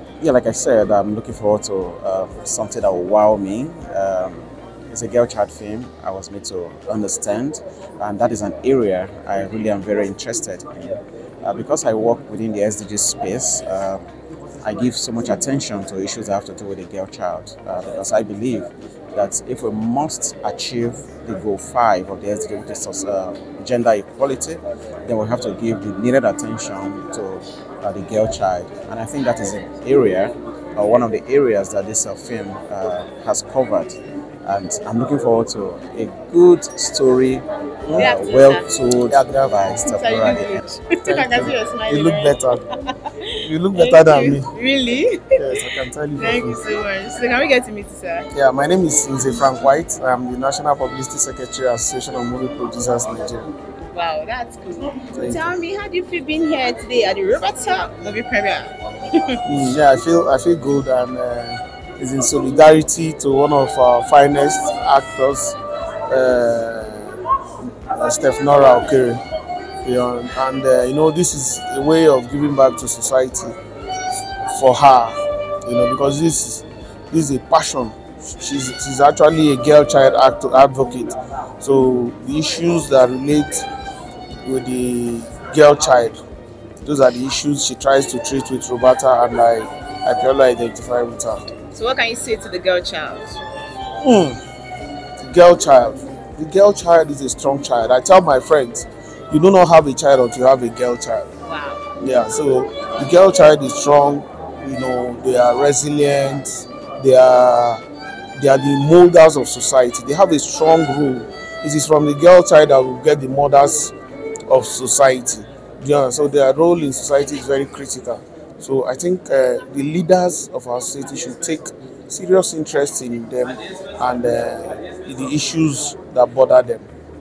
Yeah, like I said, I'm looking forward to um, something that will wow me. Um, it's a girl child film I was made to understand, and that is an area I really am very interested in. Uh, because I work within the SDG space, uh, I give so much attention to issues that have to do with the girl child, uh, because I believe that if we must achieve the goal five of the SDG, which is uh, gender equality, then we have to give the needed attention to uh, the girl child. And I think that is an area, uh, one of the areas that this film has covered. And I'm looking forward to a good story, uh, Yeah, well told Yeah, good afternoon. by Steph So you Nora. look good. I can see you're. You look better. You look Thank better than you. me. Really? Yes, I can tell you. for Thank you so much. So can we get to meet you, sir? Yeah, my name is Nze Frank White. I'm the National Publicity Secretary, Association of Movie Producers Nigeria. Wow, that's cool. Thank tell me, how do you feel being here today at the Roberta movie premiere? Mm, yeah, I feel I feel good and uh, it's in solidarity to one of our finest actors, uh, StefNora Okere. You know, and uh, you know this is a way of giving back to society for her. You know, because this is this is a passion. She's she's actually a girl child actor advocate. So the issues that relate with the girl child those are the issues she tries to treat with Roberta, and I, I purely identify with her. So what can you say to the girl child? Hmm. The girl child. The girl child is a strong child. I tell my friends, you do not have a child until you have a girl child. Wow. Yeah, so the girl child is strong. You know, they are resilient. They are they are the molders of society. They have a strong role. It is from the girl child that will get the mothers of society. Yeah, so their role in society is very critical. So I think uh, the leaders of our society should take serious interest in them and uh, the issues that bother them.